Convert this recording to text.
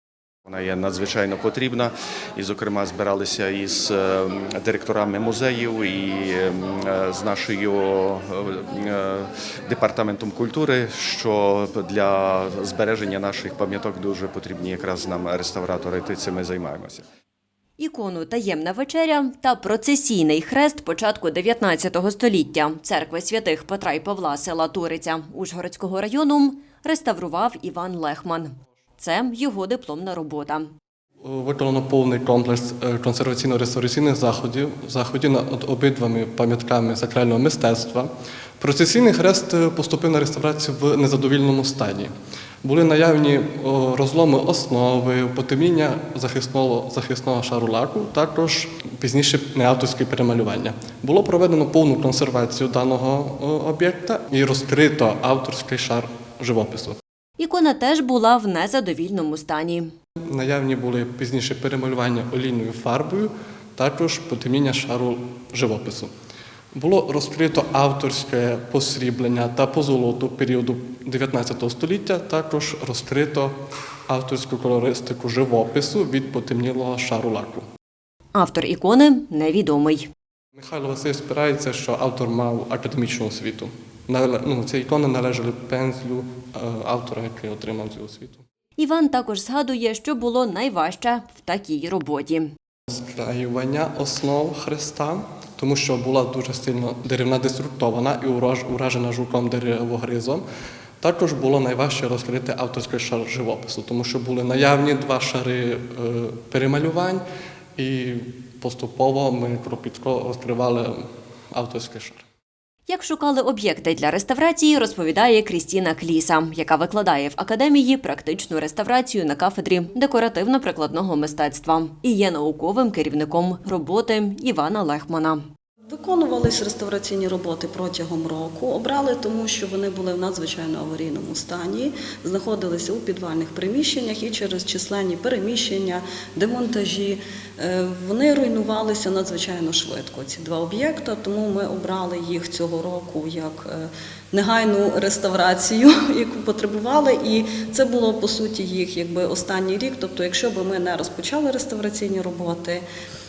Вона є надзвичайно потрібна, і, зокрема, збиралися із е, директорами музеїв і е, з нашою е, департаментом культури, що для збереження наших пам'яток дуже потрібні якраз нам реставратори. і цим ми займаємося. Ікону Таємна вечеря та процесійний хрест початку 19 століття церкви святих Петра й Павла села Туриця Ужгородського району реставрував Іван Лехман. Це його дипломна робота. Виконано повний комплекс е, консерваційно-реставраційних заходів, заходів над обидвами пам'ятками сакрального мистецтва. Процесійний хрест поступив на реставрацію в незадовільному стані. Були наявні розломи основи, потеміння захисного, захисного шару лаку, також пізніше неавторське перемалювання. Було проведено повну консервацію даного об'єкта і розкрито авторський шар живопису. Ікона теж була в незадовільному стані. Наявні були пізніше перемалювання олійною фарбою, також потемніння шару живопису. Було розкрито авторське посріблення та позолоту періоду 19 століття, також розкрито авторську колористику живопису від потемнілого шару лаку. Автор ікони невідомий. Михайло Василь спирається, що автор мав академічну освіту. Ну, ця ікона належали пензлю е, автора, який отримав цю освіту. Іван також згадує, що було найважче в такій роботі. Скраювання основ хреста, тому що була дуже сильно деревна деструктована і ураж- уражена жуком деревогризом. Також було найважче розкрити авторський шар живопису, тому що були наявні два шари е, перемалювань, і поступово ми кропітко розкривали авторський шар. Як шукали об'єкти для реставрації, розповідає Крістіна Кліса, яка викладає в академії практичну реставрацію на кафедрі декоративно-прикладного мистецтва і є науковим керівником роботи Івана Лехмана. Виконувались реставраційні роботи протягом року. Обрали, тому що вони були в надзвичайно аварійному стані, знаходилися у підвальних приміщеннях і через численні переміщення, демонтажі. е, Вони руйнувалися надзвичайно швидко. Ці два об'єкта, тому ми обрали їх цього року як е, негайну реставрацію, яку потребували. І це було по суті їх якби останній рік. Тобто, якщо б ми не розпочали реставраційні роботи.